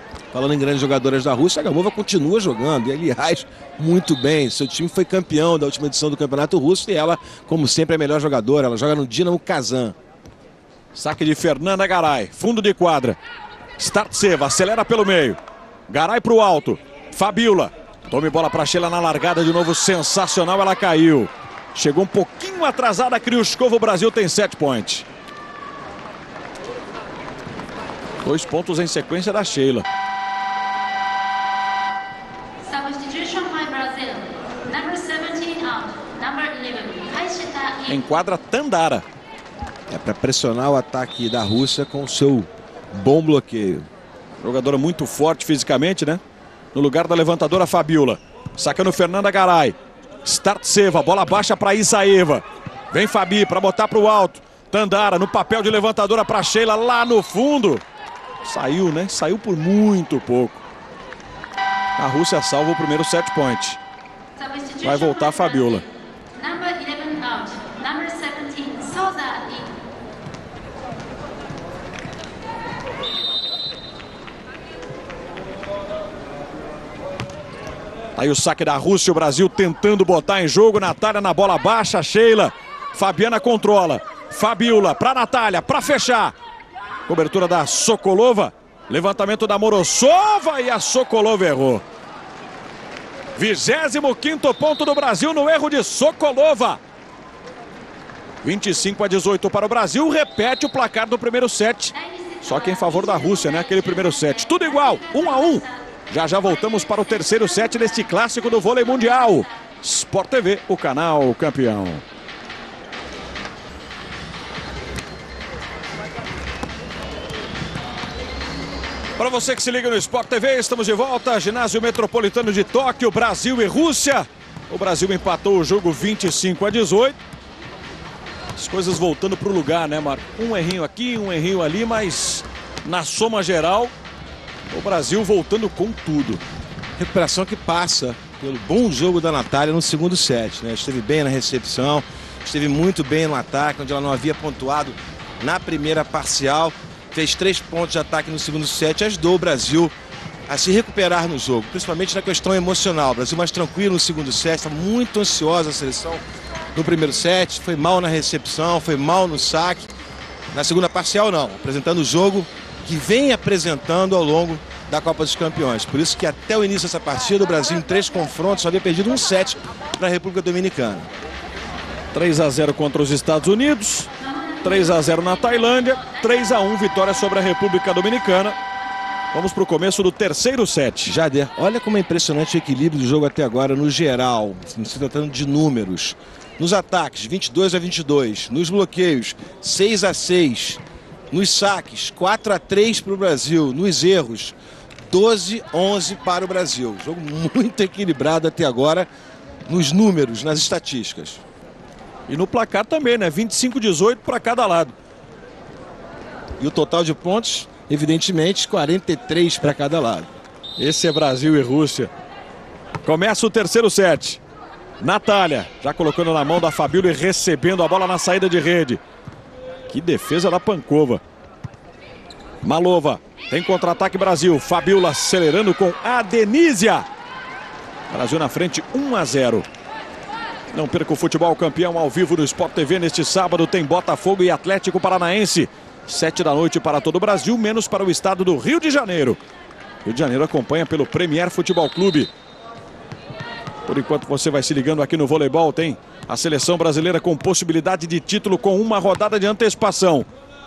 Falando em grandes jogadoras da Rússia, a Gamova continua jogando. E, aliás, muito bem. Seu time foi campeão da última edição do Campeonato Russo e ela, como sempre, é a melhor jogadora. Ela joga no Dinamo Kazan. Saque de Fernanda Garay. Fundo de quadra. Startseva acelera pelo meio. Garay para o alto. Fabiola. Tome bola para Sheila na largada de novo. Sensacional, ela caiu. Chegou um pouquinho atrasada a Kriuskova. O Brasil tem sete points. Dois pontos em sequência da Sheila. Substitution by Brazil. Number 17 out. Number 11. Kaishita in. Enquadra Tandara. É para pressionar o ataque da Rússia com o seu bom bloqueio. Jogadora muito forte fisicamente, né? No lugar da levantadora Fabiola. Sacando Fernanda Garay. Startseva, bola baixa para Isaeva. Vem Fabi para botar para o alto. Tandara no papel de levantadora para Sheila lá no fundo. Saiu, né? Saiu por muito pouco. A Rússia salva o primeiro set point. Vai voltar a Fabiola. Brazil. Number 11 out. Number 17 Souza in. Aí o saque da Rússia, o Brasil tentando botar em jogo. Natália na bola baixa, Sheila. Fabiana controla. Fabiola para Natália, para fechar. Cobertura da Sokolova. Levantamento da Morosova e a Sokolova errou. 25 ponto do Brasil no erro de Sokolova. 25 a 18 para o Brasil. Repete o placar do primeiro set. Só que em favor da Rússia, né? Aquele primeiro set. Tudo igual, 1 a 1. Já já voltamos para o terceiro set deste clássico do vôlei mundial. Sport TV, o canal campeão. Para você que se liga no Sport TV, estamos de volta. Ginásio Metropolitano de Tóquio, Brasil e Rússia. O Brasil empatou o jogo 25 a 18. As coisas voltando para o lugar, né, Marco? Um errinho aqui, um errinho ali, mas na soma geral, o Brasil voltando com tudo. Recuperação que passa pelo bom jogo da Natália no segundo set. Né? Esteve bem na recepção, esteve muito bem no ataque, onde ela não havia pontuado na primeira parcial. Fez três pontos de ataque no segundo set, ajudou o Brasil a se recuperar no jogo, principalmente na questão emocional. O Brasil mais tranquilo no segundo set, está muito ansiosa a seleção no primeiro set, foi mal na recepção, foi mal no saque. Na segunda parcial, não, apresentando o jogo que vem apresentando ao longo da Copa dos Campeões. Por isso que até o início dessa partida, o Brasil em três confrontos só havia perdido um set para a República Dominicana. 3 a 0 contra os Estados Unidos, 3 a 0 na Tailândia, 3 a 1 vitória sobre a República Dominicana. Vamos para o começo do terceiro set. Jader, olha como é impressionante o equilíbrio do jogo até agora no geral, se tratando de números. Nos ataques, 22 a 22. Nos bloqueios, 6 a 6. Nos saques, 4 a 3 para o Brasil. Nos erros, 12 a 11 para o Brasil. Jogo muito equilibrado até agora nos números, nas estatísticas. E no placar também, né? 25 a 18 para cada lado. E o total de pontos, evidentemente, 43 para cada lado. Esse é Brasil e Rússia. Começa o terceiro set. Natália, já colocando na mão da Fabíola e recebendo a bola na saída de rede. Que defesa da Pancova. Malova, tem contra-ataque Brasil. Fabiola acelerando com a Denísia. Brasil na frente 1 a 0. Não perca o futebol campeão ao vivo no Sport TV neste sábado. Tem Botafogo e Atlético Paranaense. Sete da noite para todo o Brasil, menos para o estado do Rio de Janeiro. Rio de Janeiro acompanha pelo Premier Futebol Clube. Por enquanto você vai se ligando aqui no voleibol, tem a seleção brasileira com possibilidade de título com uma rodada de antecipação.